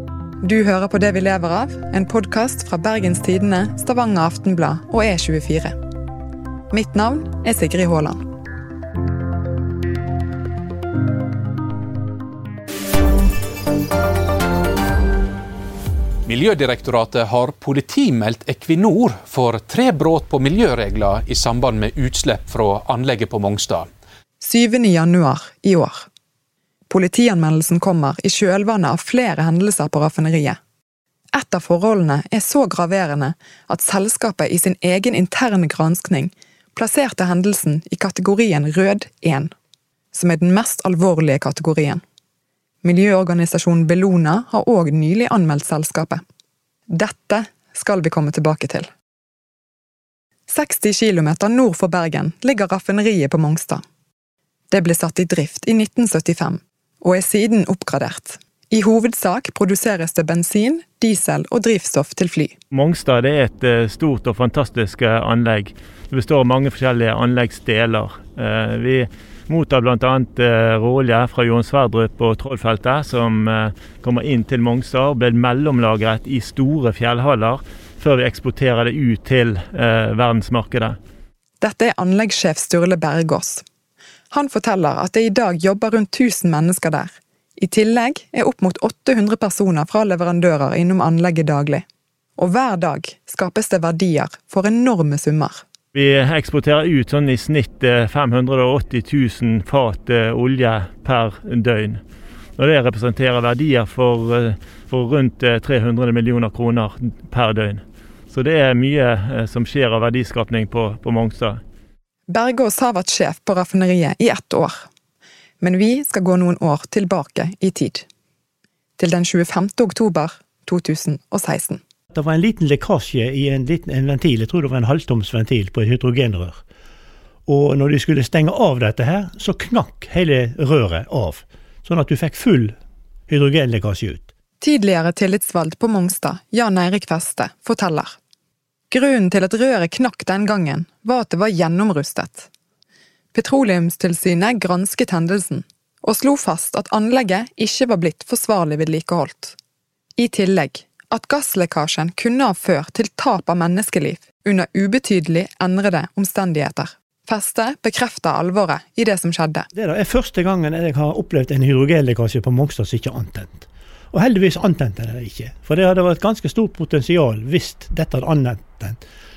Du hører på Det vi lever av, en podkast fra Bergens Tidende, Stavanger Aftenblad og E24. Mitt navn er Sigrid Haaland. Miljødirektoratet har politimeldt Equinor for tre brudd på miljøregler i samband med utslipp fra anlegget på Mongstad. 7. januar i år. Politianmeldelsen kommer i kjølvannet av flere hendelser på raffineriet. Et av forholdene er så graverende at selskapet i sin egen interne granskning plasserte hendelsen i kategorien rød 1, som er den mest alvorlige kategorien. Miljøorganisasjonen Bellona har òg nylig anmeldt selskapet. Dette skal vi komme tilbake til. 60 km nord for Bergen ligger raffineriet på Mongstad. Det ble satt i drift i 1975, og er siden oppgradert. I hovedsak produseres det bensin, diesel og drivstoff til fly. Mongstad er et eh, stort og fantastisk eh, anlegg. Det består av mange forskjellige anleggsdeler. Eh, Vi mottar bl.a. råolje fra Johan Sverdrup og Trollfeltet, som kommer inn til Mongstad og blir mellomlagret i store fjellhaller før vi eksporterer det ut til verdensmarkedet. Dette er anleggssjef Sturle Bergås. Han forteller at det i dag jobber rundt 1000 mennesker der. I tillegg er opp mot 800 personer fra leverandører innom anlegget daglig. Og hver dag skapes det verdier for enorme summer. Vi eksporterer ut sånn i snitt eh, 580 000 fat eh, olje per døgn. Og Det representerer verdier for, eh, for rundt eh, 300 millioner kroner per døgn. Så det er mye eh, som skjer av verdiskapning på, på Mongstad. Bergås har vært sjef på raffineriet i ett år. Men vi skal gå noen år tilbake i tid. Til den 25. oktober 2016. Det var en liten lekkasje i en, liten, en ventil, jeg tror det var en halvtomsventil på et hydrogenrør. Og når de skulle stenge av dette her, så knakk hele røret av. Sånn at du fikk full hydrogenlekkasje ut. Tidligere tillitsvalgt på Mongstad, Jan Eirik Feste, forteller. Grunnen til at røret knakk den gangen, var at det var gjennomrustet. Petroleumstilsynet gransket hendelsen, og slo fast at anlegget ikke var blitt forsvarlig vedlikeholdt. I tillegg at gasslekkasjen kunne ha ført til tap av menneskeliv under ubetydelig endrede omstendigheter. Feste bekrefter alvoret i det som skjedde. Det er første gangen jeg har opplevd en hydrogenlekkasje på Mongstad som ikke er antent. Og heldigvis antente det ikke. For det hadde vært ganske stort potensial hvis dette hadde antent